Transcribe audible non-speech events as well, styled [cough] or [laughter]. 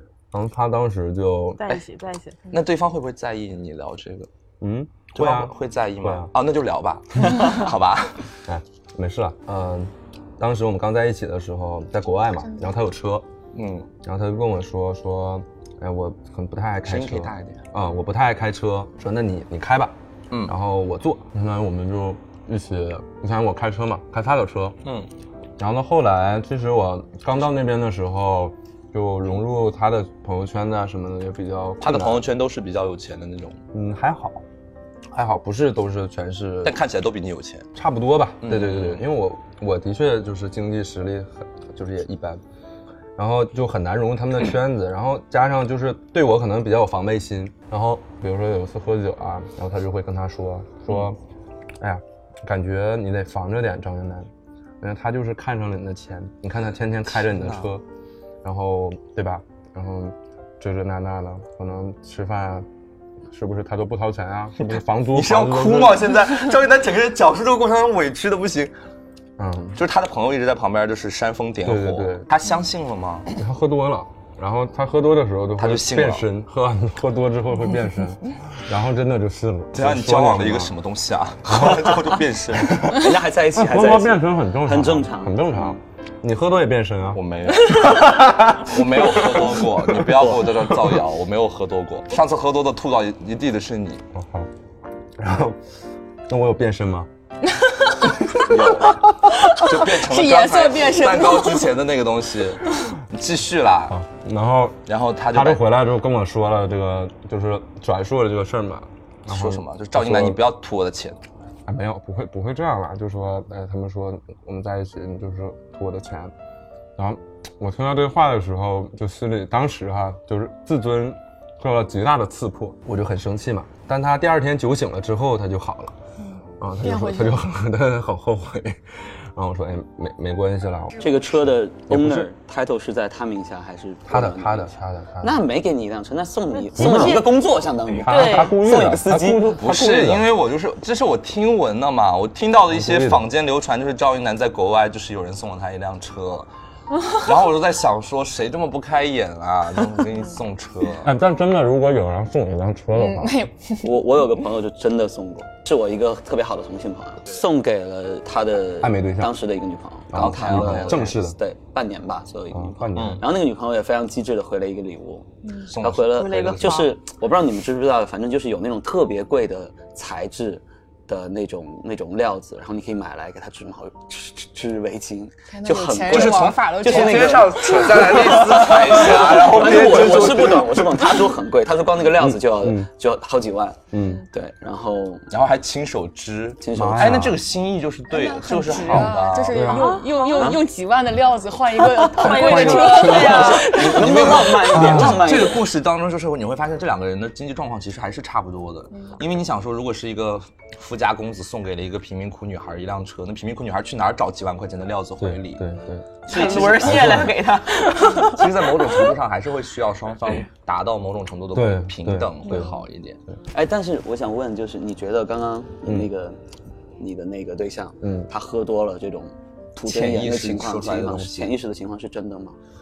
然后他当时就，在一起，在一起。那对方会不会在意你聊这个？嗯，对对方啊，会在意嗯会吗啊？哦，那就聊 [laughs] 吧，好吧。哎，没事了，嗯、当时我们刚在一起的时候，在国外嘛，然后他有车，嗯，然后他就跟我说说，哎，我很不太爱开声音可车以，大一点。啊、我不太爱开车，说那你你开吧，嗯然后我坐，相当于我们就一起，你想我开车嘛，开他的车，嗯然后呢，后来其实我刚到那边的时候，就融入他的朋友圈呐、什么的也啊比较困难，他的朋友圈都是比较有钱的那种，嗯还好，还好不是都是全是，但看起来都比你有钱。差不多吧。嗯对对对对，因为我我的确就是经济实力很就是也一般，然后就很难融入他们的圈子，然后加上就是对我可能比较有防备心，然后比如说有一次喝酒啊，然后他就会跟他说嗯说，哎呀，感觉你得防着点张云南，因为他就是看上了你的钱，你看他天天开着你的车，然后对吧，然后这这那那的，可能吃饭。啊是不是他都不掏钱啊？是不是房租？你是要房子都哭吗？现在 [laughs] 张一丹整个人讲述这个过程中委屈的不行，嗯，就是他的朋友一直在旁边就是煽风点火，对对对他相信了吗？他喝多了，然后他喝多的时候都他会就信了变身，喝完喝多之后会变 [laughs] 身，然后真的就是了。这让啊你交往了一个什么东西啊？喝完之后就 [laughs] 变身，人家还在一起，还喝在多一起。变身很正常，啊很正常很正常。你喝多也变身啊我？没有， [laughs] 我没有喝多过，你不要给我在这造谣，我没有喝多过。上次喝多的吐到一一地的是你，哦好，然后那我有变身吗？就变成了 [laughs] 是颜色刚才变身蛋糕之前的那个东 [laughs] 西。你继续啦，啊，然后然后他就他就把回来之后跟我说了这个，就是转述了这个事儿嘛。然后说什么？就是赵英男，说你不要吐我的钱。啊，没有，不会不会这样啦，就说，哎，他们说我们在一起，你就是图我的钱。然后我听到这话的时候，就心里当时哈、就是自尊受到极大的刺破，我就很生气嘛。但他第二天酒醒了之后，他就好了，啊，他就说他就很 [laughs] 他很后悔。然后我说，哎，没没关系啦，这个车的也哦不 owner 是 title 是在他名下还是他的别人他的名下他的他的，那没给你一辆车，那送你不是送你一个工作，相当于。他他故意送一的，个司机他故意不他故是意的因为我就是，这是我听闻的嘛，我听到的一些坊间流传，就是赵一楠在国外就是有人送了他一辆 [laughs] 车，然后我就在想说，谁这么不开眼啊， [laughs] 能给你送车？哎，但真的，如果有人送你一辆车的嗯话，我我有个朋友就真的送过，是我一个特别好的同性朋友，啊送给了他的啊暧昧对象当时的一个女朋友，然后啊谈了正式的对半年吧，左右一个女啊朋，半友。年嗯然后那个女朋友也非常机智的回了一个礼物，送她回了回了一个就是我不知道你们知不知道，反正就是有那种特别贵的材质的那种那种料子，然后你可以买来给她织毛织织织围巾，就很贵，就是从玩法都就这是样那个天上扯下来那丝彩 [laughs] [laughs] 霞，然后反别人正我就我是不懂，我是不懂。他说很贵，他说光那个料子就要、就要好几万。嗯，对，然后然后还亲手织，亲手织哎，那这个心意就是对，就是好的，这是对啊用用用用几万的料子换一个很贵的车，对呀、能不能浪漫一点？浪漫一这点个。故事当中，就是你会发现这两个人的经济状况其实还是差不多的，因为你想说，如果是一个富家公子送给了一个贫民窟女孩一辆车，那贫民窟女孩去哪儿找几万块钱的料子回对礼？对对。所以其轮实卸了给他。其实，在某种程度上还是会需要双方达到某种程度对的平等会好一点。哎，但是我想问，就是你觉得刚刚嗯你那个、你的那个对象，嗯嗯，他喝多了这种吐真言的情况，潜意识说出来情的况东是西潜意识的情况是真的吗？